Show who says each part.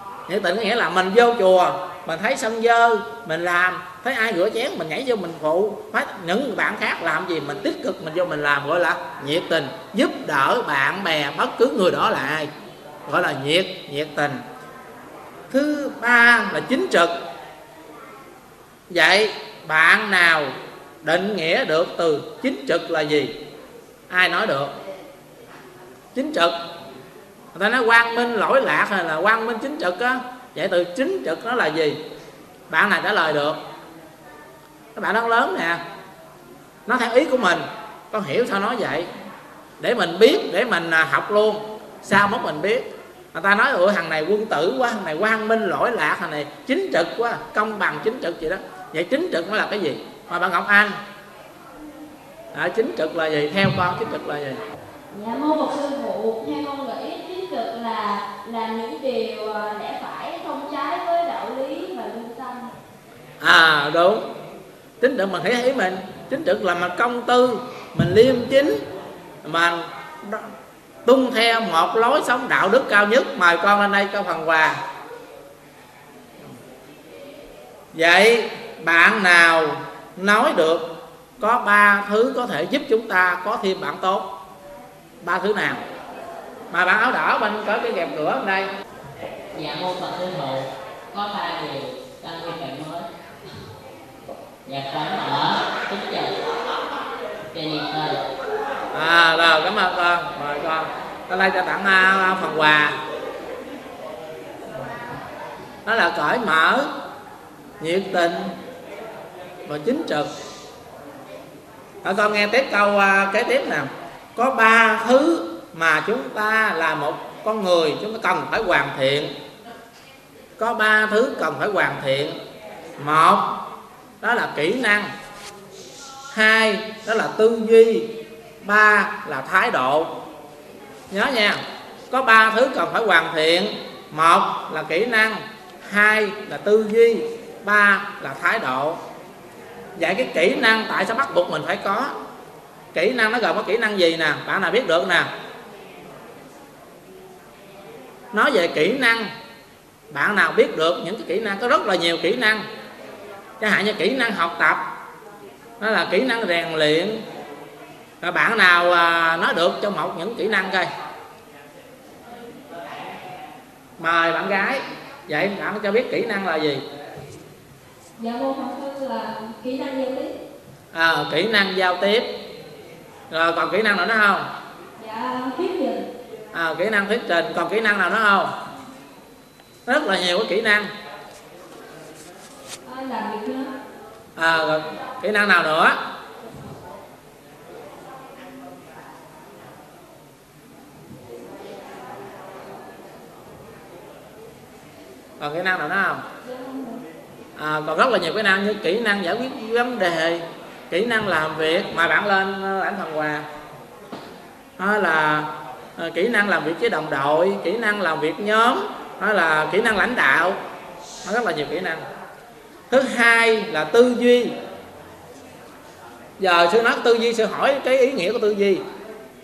Speaker 1: Nhiệt tình có nghĩa là mình vô chùa, mình thấy sân dơ, mình làm. Thấy ai rửa chén, mình nhảy vô mình phụ. Thấy những bạn khác làm gì, mình tích cực, mình vô mình làm, gọi là nhiệt tình. Giúp đỡ bạn bè, bất cứ người đó là ai. Gọi là nhiệt nhiệt tình thứ ba là chính trực. Vậy bạn nào định nghĩa được từ chính trực là gì? Ai nói được? Chính trực. Người ta nói quang minh lỗi lạc hay là quang minh chính trực á, vậy từ chính trực nó là gì? Bạn này trả lời được. Các bạn nó lớn nè. Nó theo ý của mình. Con hiểu sao nói vậy. Để mình biết, để mình à, học luôn. Sao mất mình biết? Người ta nói ủa thằng này quân tử quá thằng này quang minh lỗi lạc thằng này chính trực quá công bằng chính trực gì đó. Vậy chính trực nó là cái gì? Mà bạn ngọc anh à, chính trực là gì? Theo con chính trực là gì?
Speaker 2: Dạ mô bậc sư phụ theo con nghĩ chính trực là là những điều à, lẽ phải không trái với đạo lý và lương tâm.
Speaker 1: À đúng. Chính trực mình thấy ý mình chính trực là mình công tư mình liêm chính mà tung theo một lối sống đạo đức cao nhất. Mời con lên đây cho phần quà. Vậy bạn nào nói được có ba thứ có thể giúp chúng ta có thêm bạn tốt? Ba thứ nào? Mà bạn áo đỏ bên có cái kèm cửa ở đây.
Speaker 3: Dạ mô phật sư phụ có ba điều tăng thêm bạn mới dạ cởi mở tính trực về dạ, nhiệt tình
Speaker 1: à rồi cảm ơn con. Mời con. Tới đây cho tặng uh, phần quà. Đó là cởi mở nhiệt tình và chính trực. Ở con nghe tiếp câu uh, kế tiếp nào. Có ba thứ mà chúng ta là một con người chúng ta cần phải hoàn thiện. Có ba thứ cần phải hoàn thiện. Một đó là kỹ năng. Hai đó là tư duy ba là thái độ. Nhớ nha, có ba thứ cần phải hoàn thiện. Một là kỹ năng, hai là tư duy, ba là thái độ. Vậy cái kỹ năng tại sao bắt buộc mình phải có? Kỹ năng nó gồm có kỹ năng gì nè? Bạn nào biết được nè? Nói về kỹ năng, bạn nào biết được những cái kỹ năng? Có rất là nhiều kỹ năng. Chẳng hạn như kỹ năng học tập, nó là kỹ năng rèn luyện và bạn nào à, nói được cho một những kỹ năng coi. Mời bạn gái. Vậy bạn cho biết kỹ năng là gì?
Speaker 2: Dạ mô phật sư là kỹ năng giao tiếp.
Speaker 1: À, kỹ năng giao tiếp. Rồi còn kỹ năng nào nữa không?
Speaker 2: Dạ thuyết trình.
Speaker 1: À, kỹ năng thuyết trình. Còn kỹ năng nào nữa không? Rất là nhiều cái kỹ năng.
Speaker 2: À, làm việc nhóm.
Speaker 1: À, rồi kỹ năng nào nữa còn kỹ năng nào nữa không à, còn rất là nhiều kỹ năng như kỹ năng giải quyết vấn đề kỹ năng làm việc mà bạn lên ờ, bản thần phần quà là à, kỹ năng làm việc với đồng đội kỹ năng làm việc nhóm hay là kỹ năng lãnh đạo. Nó rất là nhiều kỹ năng. Thứ hai là tư duy. Giờ sư nói tư duy sư hỏi cái ý nghĩa của tư duy.